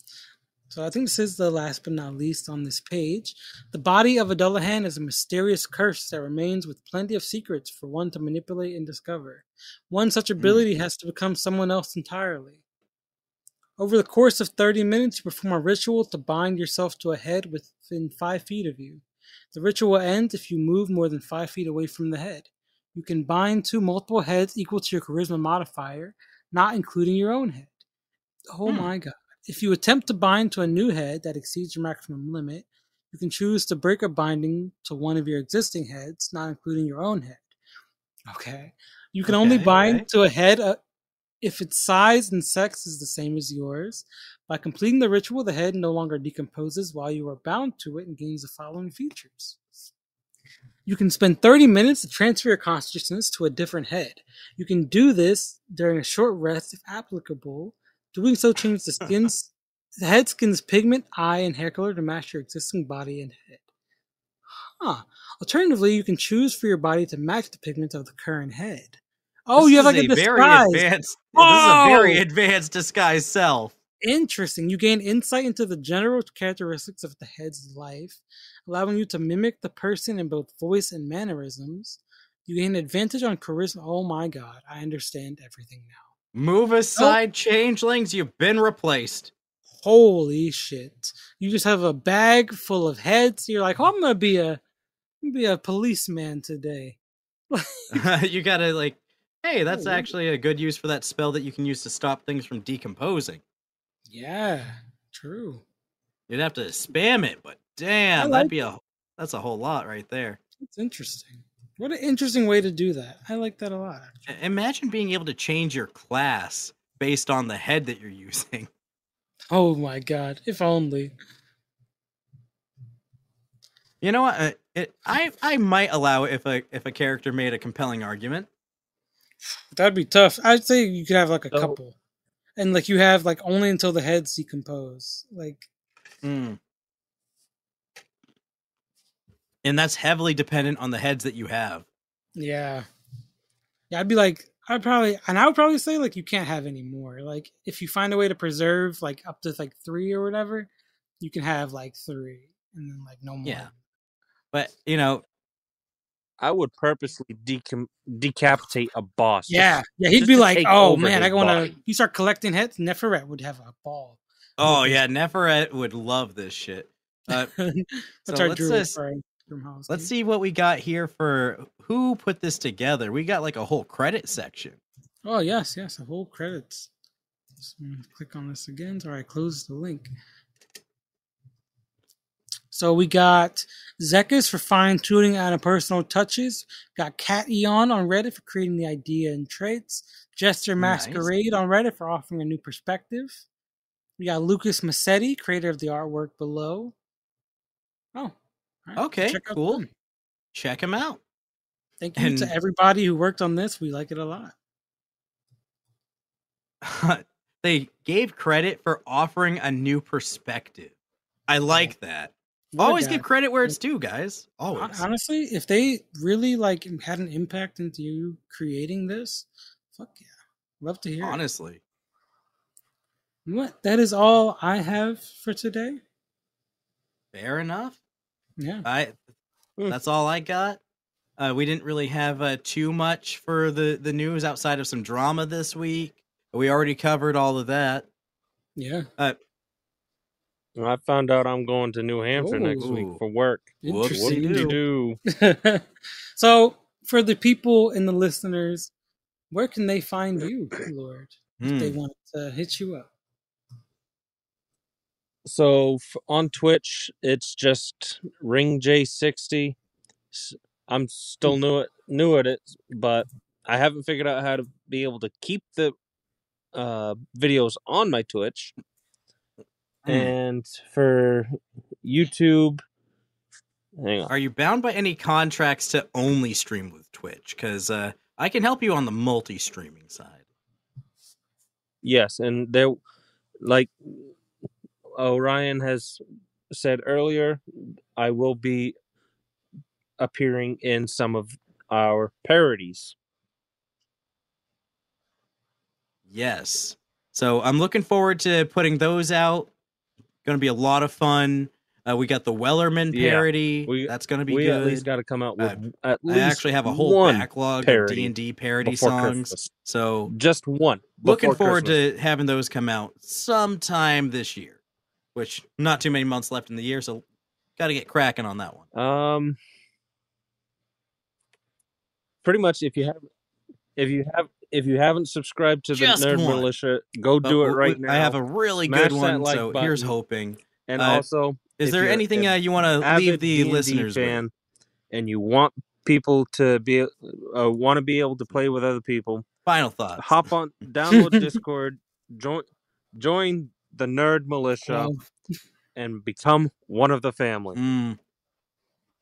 So I think this is the last but not least on this page. The body of a Dullahan is a mysterious curse that remains with plenty of secrets for one to manipulate and discover. One such ability has to become someone else entirely. Over the course of 30 minutes, you perform a ritual to bind yourself to a head within 5 feet of you. The ritual ends if you move more than 5 feet away from the head. You can bind to multiple heads equal to your charisma modifier, not including your own head. Oh Hmm. my god. If you attempt to bind to a new head that exceeds your maximum limit, you can choose to break a binding to one of your existing heads, not including your own head. Okay. You can only bind okay. to a head uh, if its size and sex is the same as yours. By completing the ritual, the head no longer decomposes while you are bound to it and gains the following features. You can spend 30 minutes to transfer your consciousness to a different head. You can do this during a short rest if applicable. Doing so changes the skin's The head skin's pigment, eye, and hair color to match your existing body and head. Huh. Alternatively, you can choose for your body to match the pigment of the current head. Oh, This you have like a, very disguise. advanced. This is a very Oh! advanced disguise self. Interesting. You gain insight into the general characteristics of the head's life, allowing you to mimic the person in both voice and mannerisms. You gain advantage on charisma. Oh my god, I understand everything now. Move aside, changelings. You've been replaced. Holy shit. You just have a bag full of heads. You're like, oh, I'm gonna be a gonna be a policeman today. you gotta like, hey, that's Oh, actually a good use for that spell that you can use to stop things from decomposing. Yeah, true. You'd have to spam it, but damn, like that'd be a that's a whole lot right there. It's interesting. What an interesting way to do that. I like that a lot. I- Imagine being able to change your class based on the head that you're using. Oh my god, if only. You know what? uh, It, I I might allow it if a if a character made a compelling argument. That'd be tough. I'd say you could have like a So- couple. And like you have like only until the heads decompose. Like Mm. And that's heavily dependent on the heads that you have. yeah. Yeah, I'd be like I'd probably and I would probably say like you can't have any more. Like if you find a way to preserve like up to like three or whatever, you can have like three and then like no more. Yeah. But you know, I would purposely decam- decapitate a boss. just- Yeah. Yeah, he'd be like, Oh man, I wanna body. you start collecting heads, Neferet would have a ball. oh yeah, Neferet would love this shit. Uh, That's so our let's druid House let's see what we got here for who put this together. We got like a whole credit section. Oh yes, yes, a whole credits. Just click on this again. Sorry, I closed the link. So we got Zekis for fine tuning and personal touches. Got Cat Eon on Reddit for creating the idea and traits. Jester Nice. Masquerade on Reddit for offering a new perspective. We got Lucas Massetti, creator of the artwork below. Right, Okay, check cool. them. Check him out. Thank you and, to everybody who worked on this. We like it a lot. they gave credit for offering a new perspective. I like that. What Always give credit where it's due, guys. Always. Honestly, if they really like had an impact into you creating this, fuck yeah, love to hear. it. Honestly. What? That is all I have for today. Fair enough. Yeah. I Hmm. that's all I got. Uh, we didn't really have uh, too much for the the news outside of some drama this week. We already covered all of that. Yeah. I found out I'm going to New Hampshire next week for work. Interesting. Whoop-de-doo. so, for the people and the listeners, where can they find you, Lord? If they Hmm. want to hit you up. So f- on Twitch, it's just Ring J60. S- I'm still new at new at it, but I haven't figured out how to be able to keep the uh, videos on my Twitch. Hmm. And for YouTube, hang on. Are you bound by any contracts to only stream with Twitch? Because uh, I can help you on the multi-streaming side. Yes, and there, like Orion has said earlier, I will be appearing in some of our parodies. Yes. So I'm looking forward to putting those out. Going to be a lot of fun. Uh, we got the Wellerman Yeah, parody. we- That's going to be we good. at least got to come out with Uh, at I actually have a whole backlog of D and D parody songs. Christmas. So Just one. looking forward Christmas. to having those come out sometime this year. Which not too many months left in the year, so got to get cracking on that one. Um, pretty much if you have, if you have, if you haven't subscribed to the Just Nerd one. Militia, go But do it right now. I have a really Smash good one, like so here's hoping. and uh, also, Is there anything an uh, you want to leave the D&D listeners with? and you want people to be, uh, want to be able to play with other people, Final thoughts. hop on, download Discord, join, join the Nerd Militia, Well, and become one of the family. Mm,